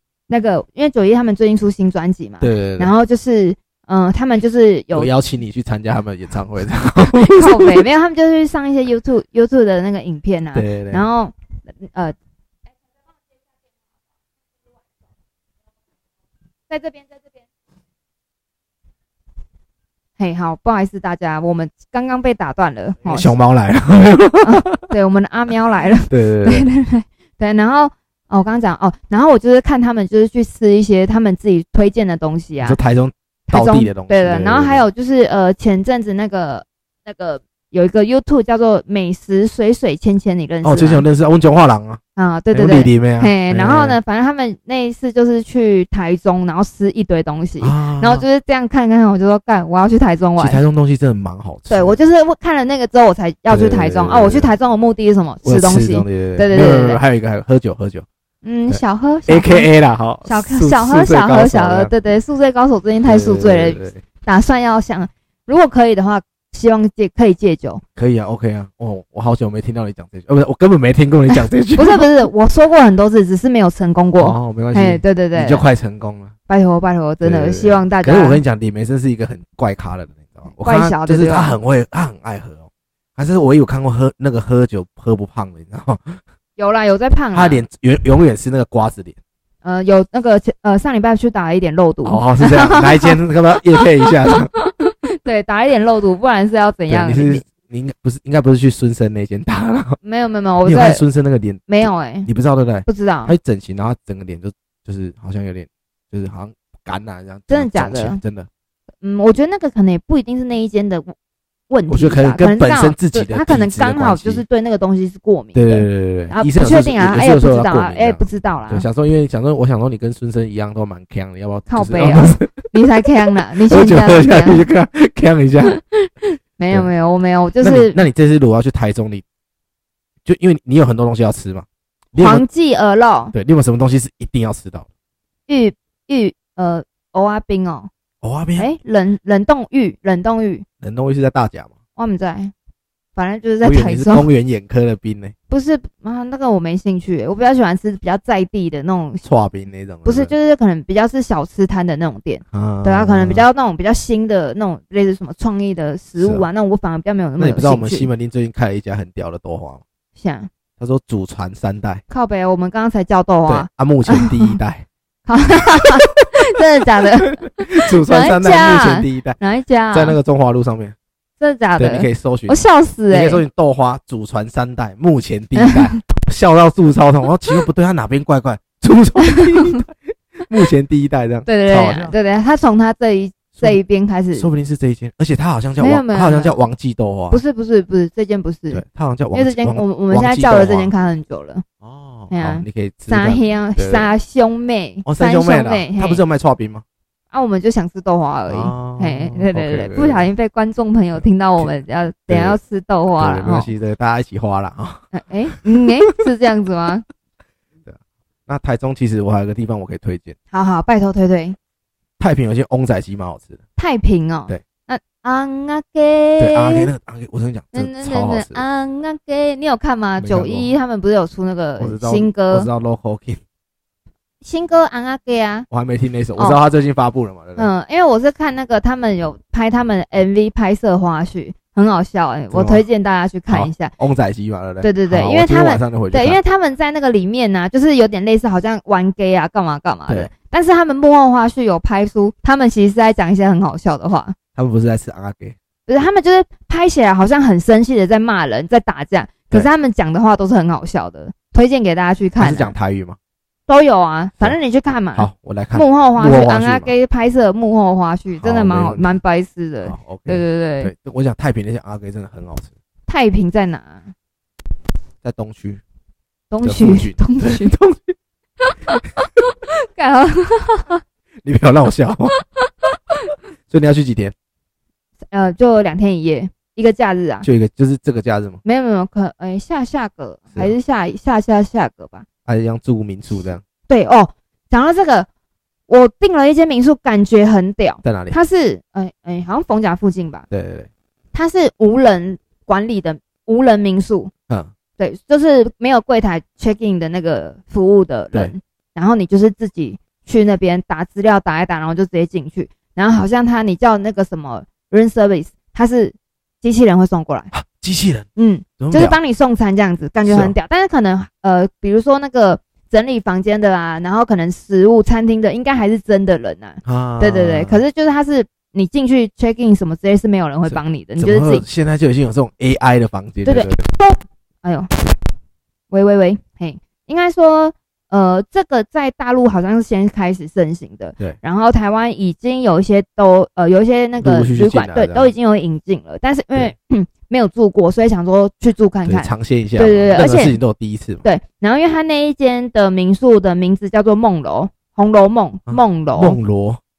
那个因为九一他们最近出新专辑嘛，对对对，然后就是嗯、呃他们就是有啊有邀请你去参加他们的演唱 会的，靠 北，没有他们就是去上一些 YouTube YouTube 的那个影片啊对，对对，然后呃，在这边，在这边。嘿，好，不好意思大家，我们刚刚被打断了。哦，熊猫来了，对，我们的阿喵 来了。对对对对，对对对，然后哦，我刚刚讲哦，然后我就是看他们就是去吃一些他们自己推荐的东西你啊说，台中台道中地的东西，对对的，对然后对还有就是呃，前阵子那个那个有一个 YouTube 叫做“美食水水芊芊”，你认识吗？哦，之前有认识啊温泉画廊啊，啊，对对有对李，黎妹啊，嘿，然后呢，反正他们那一次就是去台中，然后吃一堆东西，对，对对啊然后就是这样看看，我就说干，我要去台中其实玩。台中东西真的蛮好吃的，对我就是看了那个之后，我才要去台中对对对对啊。我去台中的目的是什么？我有吃东吃西东。西，对对对没有对没有对还有一个还有喝酒喝酒嗯，对小喝，A 小喝 K A 啦，好，小宿喝小喝宿醉高小手喝小这喝，样对对，宿醉高手最近太宿醉对了，对对对打算要想，如果可以的话，希望戒可以 戒酒。可以啊，OK 啊，哦，我好久没听到你讲这句，呃，不是，我根本没听过你讲这句，不是不是，我说过很多次，只是没有成功过。哦，没关哎，系，对对对你就，快成功了。拜托拜托，真对的对对希望大家。可是我跟你讲，李梅生是一个很怪咖的人，你知道吗？我怪看他小的就是对他吧很会，他很爱喝哦。还是我有看过喝那个喝酒喝不胖的，你知道吗？有啦，有在胖啦。他脸永永远是那个瓜子脸。呃，有那个前呃上礼拜去打了一点肉毒，哦，是这样，来一间干嘛夜配一下？ 对，打了一点肉毒，不然是要怎对，样你？是你应该不是应该不是去孙生那间打了？没有没有没有，我你有看在孙生那个脸？没有哎、你不知道对不对？不知道他一整形，然后他整个脸就就是好像有点就是好像感染这样。真的假的肿起来真的，嗯，我觉得那个可能也不一定是那一间的问题吧，我觉得可能跟刚本身自己的对他可能体质的刚好关系就是对那个东西是过敏的，对对对对啊，对，不医生有时确候定啊，有哎时呀候不说知要道过啊敏，这哎样不知道啦对，，想说，因为想说，我想说你跟孙生一样都蛮强的，要不要靠就是背啊要不是，你才 can 啦， 你喝现酒喝在一下你呛就跟他强一下。没有对没有我没有，我 就那你是那你这次如果要去台中，你就因为你有很多东西要吃嘛，你有没有黄记鹅肉、对，你有没有什么东西是一定要吃到的？玉玉呃蚵仔冰哦，哦，那边哎冷冷冻玉冷冻玉，冷冻玉是在大甲嘛，我们在，反正就是在我以为台你是中。公园眼科的兵呢，不是啊，那个我没兴趣欸、我比较喜欢吃比较在地的那种，串兵那种的。不是就是可能比较是小吃摊的那种店，啊对啊，可能比。较那种比较新的那种类似什么创意的食物是啊，那我反而比较没有那那么你有不知道我们兴西趣。门町最近开了一家很屌的豆花吗？想他说祖传三代，靠北，我们刚刚才叫豆对花，，啊，目前第一 代，真的 假的？祖传三哪代，一目家前第一代，在哪一家、啊？那个中华路上面，真的假对，你可的？以搜寻我。笑死你可哎、以搜欸！寻豆花祖传三代，目前第一 代，笑到肚子超痛。然后奇怪不对，他哪边怪怪？祖传第一代，目前第一代这样，对对超好对笑对对对，他从他这一这一边开始，啊说不定是这一间，而且他好像叫没有王，没他有好像没有叫王记豆花，不是不是不是，这间不是，对，他好像叫因王为这间王我们我们现在记叫豆的这花间开很久了，哦，哎呀好你可以吃吃三看。兄对对三啊兄妹哦，三兄妹啦，他嘿不是有卖刨冰吗？啊，我们就想吃豆花而已。哦嘿，对对 OK，对，不小心被观众朋友听到我们要等下要吃豆花对，了哦没关哈。系，对，大家一起花啦啊。哎，嗯，哎， 是这样子吗？那台中其实我还有个地方我可以推荐，好好，拜托推推太平有一间翁仔鸡蛮好吃的，太平哦。对，那昂嗯啊给，对，阿给那那个阿给，我跟你讲，真的那超好吃那。昂啊给，你有看吗？没看九过一他们不是有出那个我知道，呃新我歌知，道 Local King，新歌昂啊给啊。我还没听那首，哦我知道他最近发布了嘛，对不对？嗯，因为我是看那个他们有拍他们 MV 拍摄花絮，很好笑哎，我吗推荐大家去看一下。翁仔鸡嘛，对不对？对对对好因为我今天他们晚上就回去看。对，因为他们在那个里面呢、啊就是有点类似好像玩 gay 啊，干嘛干嘛的对。但是他们幕后花絮有拍出，他们其实是在讲一些很好笑的话，他们不是在吃阿给，不是他们就是拍起来好像很生气的在骂人，在打架，可对是他们讲的话都是很好笑的，推荐给大家去他看、是啊讲，台语吗？都有啊，反正你去看嘛。好，我来看。幕后花幕絮，后花絮昂阿嘛 gay 拍摄的幕后花絮真的蛮没好，问题蛮白痴的。好，OK。哦对对对，对，我想太平那些阿给真的很好吃，太平在哪啊？在东区。东在区附近，东区，东 区。干嘛你不要让我笑。 所以你要去几天？呃，就两天一夜，一个假日啊。就一个，就是这个假日吗？没有没有，可哎、下下个是啊还是下下下下个吧。还是一样住民宿这样？对哦，讲到这个，我订了一间民宿，感觉很屌。在哪里？它是哎哎、好像逢甲附近吧？对对对，它是无人管理的无人民宿，嗯，对，就是没有柜台 check in 的那个服务的人，然后你就是自己去那边打资料打一打，然后就直接进去。然后好像他你叫那个什么 room service，它是机器人会送过来，啊，机器人嗯，怎么就是了帮你送餐这样子，感觉是哦很屌。但是可能呃，比如说那个整理房间的啊，然后可能食物餐厅的，应该还是真的人啊。啊，对对对，可是就是他是你进去 check in 什么之类是没有人会是帮你的，你怎就是么自会己有现在就已经有这种 AI 的房间？对对对对，哎呦，喂喂喂，嘿，应该说，呃，这个在大陆好像是先开始盛行的，对然后台湾已经有一些都呃有一些那陆个陆续续旅馆进来对的啊都已经有引进了，但是因为 没有住过，所以想说去住看对看。尝鲜一下嘛，对对对任而何且事情都有第一次嘛，对，然后因为他那一间的民宿的名字叫做梦楼，《红楼梦》啊梦楼梦罗